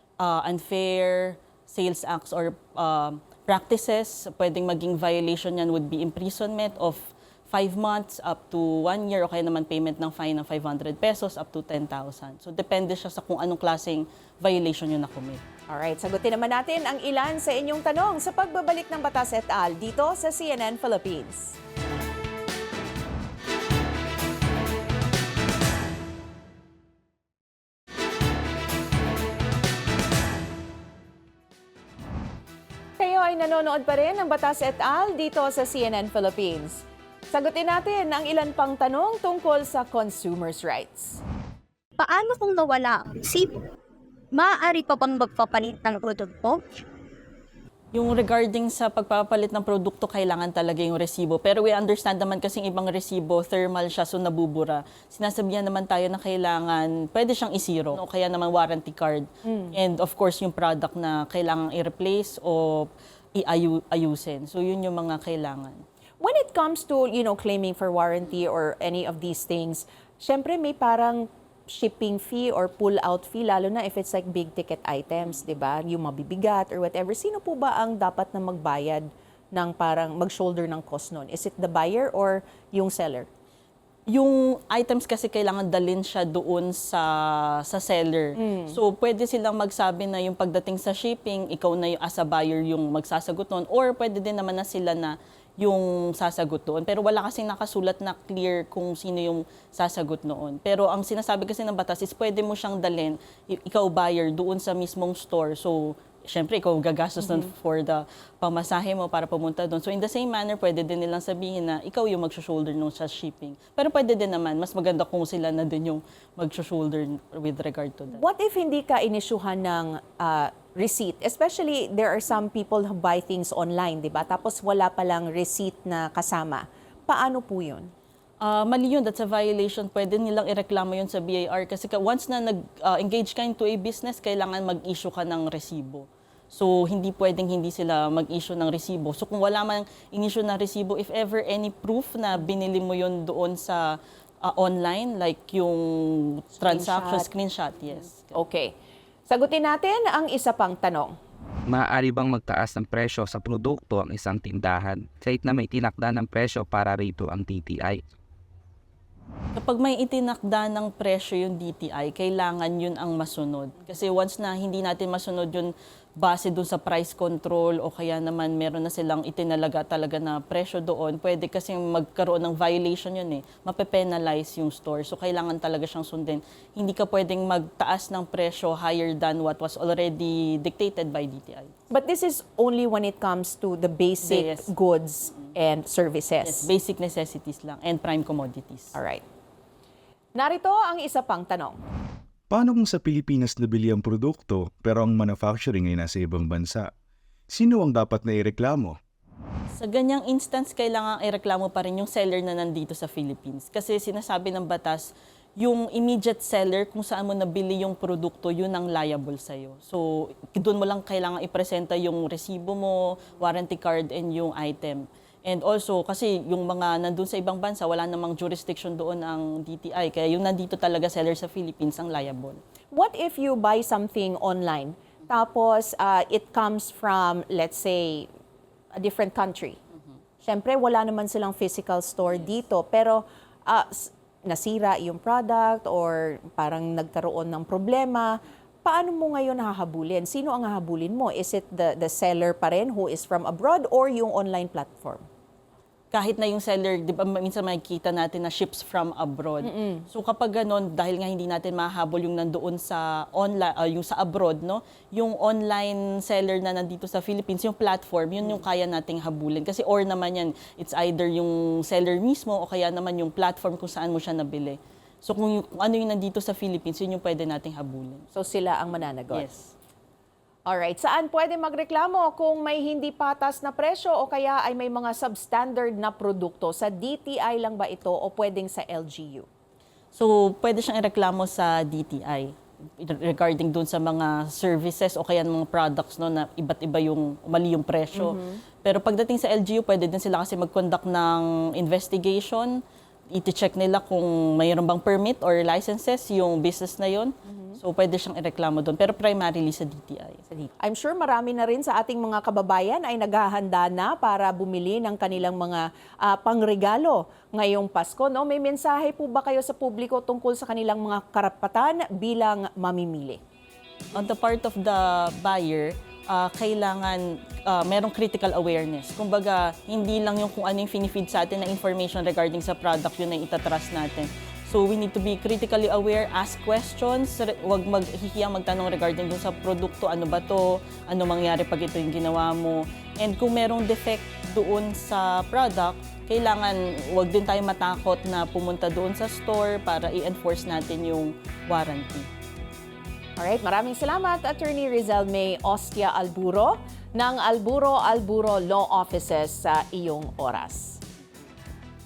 uh, unfair sales acts or uh, practices, pwedeng maging violation yan would be imprisonment of 5 months up to 1 year o kaya naman payment ng fine ng 500 pesos up to 10,000. So depende siya sa kung anong klaseng violation yung nakomit. Alright, sagutin naman natin ang ilan sa inyong tanong sa pagbabalik ng Batas et al. dito sa CNN Philippines. Ay nanonood pa rin ng Batas et al. dito sa CNN Philippines. Sagutin natin ang ilan pang tanong tungkol sa consumers' rights. Paano kung nawala ang? Maaari pa bang magpapalit ng produkto? Yung regarding sa pagpapalit ng produkto, kailangan talaga yung resibo. Pero we understand naman kasing ibang resibo, thermal siya, so nabubura. Sinasabihan naman tayo na kailangan, pwede siyang isiro, o kaya naman warranty card. And of course, yung product na kailangan i-replace o i-ayusin. So yun yung mga kailangan. when it comes to, you know, claiming for warranty or any of these things, syempre may parang shipping fee or pull-out fee, lalo na if it's like big ticket items, di ba? Yung mabibigat or whatever. Sino po ba ang dapat na magbayad ng parang mag-shoulder ng cost nun? Is it the buyer or yung seller? Yung items kasi kailangan dalin siya doon sa sa seller. So pwede silang magsabi na yung pagdating sa shipping, ikaw na yung as a buyer yung magsasagot noon or pwede din naman na sila na yung sasagot doon. Pero wala kasing nakasulat na clear kung sino yung sasagot noon. Pero ang sinasabi kasi ng batas is pwede mo siyang dalhin, i- ikaw buyer, doon sa mismong store. So, syempre, ikaw gagastos nun for the pamasahe mo para pumunta doon. So, in the same manner, pwede din nilang sabihin na ikaw yung mag-shoulder nung sa shipping. Pero pwede din naman, mas maganda kung sila na din yung mag-shoulder with regard to that. What if hindi ka inisyuhan ng ah, receipt? Especially, there are some people who buy things online, di ba? Tapos wala palang receipt na kasama. Paano po yun? Ah, mali yun, that's a violation. Pwede nilang ireklamo yun sa BIR kasi ka, once na nag-engage ka into a business, kailangan mag-issue ka ng resibo. So, hindi pwedeng hindi sila mag-issue ng resibo. So, kung wala man in-issue ng resibo, if ever any proof na binili mo yun doon sa ah, online, like yung transaction screenshot, yes. Okay. Sagutin natin ang isa pang tanong. Maaari bang magtaas ng presyo sa produkto ang isang tindahan kahit na may tinakda ng presyo para rito ang TTI? Kapag may itinakda ng presyo yung DTI, kailangan yun ang masunod. Kasi once na hindi natin masunod yun base dun sa price control o kaya naman meron na silang itinalaga talaga na presyo doon, pwede kasi magkaroon ng violation yun eh. Mape-penalize yung store. So kailangan talaga siyang sundin. Hindi ka pwedeng magtaas ng presyo higher than what was already dictated by DTI. But this is only when it comes to the basic Yes. goods and services. Yes, basic necessities lang and prime commodities. Alright. Narito ang isa pang tanong. Paano kung sa Pilipinas nabili ang produkto pero ang manufacturing ay nasa ibang bansa? Sino ang dapat na ireklamo? Sa ganyang instance, kailangan ireklamo pa rin yung seller na nandito sa Philippines. Kasi sinasabi ng batas, yung immediate seller kung saan mo nabili yung produkto, yun ang liable sa'yo. So, doon mo lang kailangan ipresenta yung resibo mo, warranty card, and yung item. And also, kasi yung mga nandun sa ibang bansa, wala namang jurisdiction doon ang DTI. Kaya yung nandito talaga seller sa Philippines ang liable. What if you buy something online, tapos ah, it comes from, let's say, a different country? Siyempre, wala naman silang physical store dito, pero s- nasira yung product or parang nagkaroon ng problema, paano mo ngayon hahabulin? Sino ang hahabulin mo? Is it the, the seller pa rin who is from abroad or yung online platform? Kahit na yung seller, di ba minsan makikita natin na ships from abroad. So kapag ganun, dahil nga hindi natin mahabol yung nandoon sa online, ah, yung sa abroad, no? Yung online seller na nandito sa Philippines, yung platform, yun yung kaya nating habulin. Kasi or naman yan, it's either yung seller mismo o kaya naman yung platform kung saan mo siya nabili. So kung, yung- kung ano yung nandito sa Philippines, yun yung pwede nating habulin. So sila ang mananagot? Yes. Alright, saan pwede magreklamo kung may hindi patas na presyo o kaya ay may mga substandard na produkto? Sa DTI lang ba ito o pwedeng sa LGU? So, pwede siyang ireklamo sa DTI regarding dun sa mga services o kaya mga products no na iba't iba yung mali yung presyo. Pero pagdating sa LGU, pwede din sila kasi mag-conduct ng investigation, iti-check nila kung mayroon bang permit or licenses yung business na yon. So, pwede siyang ireklamo doon. Pero primarily sa DTI. I'm sure marami na rin sa ating mga kababayan ay naghahanda na para bumili ng kanilang mga ah, pangregalo ngayong Pasko. No? May mensahe po ba kayo sa publiko tungkol sa kanilang mga karapatan bilang mamimili? on the part of the buyer, ah, kailangan ah, merong critical awareness. Kumbaga, hindi lang yung kung ano yung finifeed sa atin na information regarding sa product, yun ang itatrust natin. So we need to be critically aware, ask questions, huwag maghihiyang magtanong regarding dun sa produkto, ano ba to, ano mangyari pag ito yung ginawa mo. And kung merong defect doon sa product, kailangan huwag din tayo matakot na pumunta doon sa store para i-enforce natin yung warranty. Alright, maraming salamat Attorney Rizal May Ostia Alburo ng Alburo Alburo Law Offices sa iyong oras.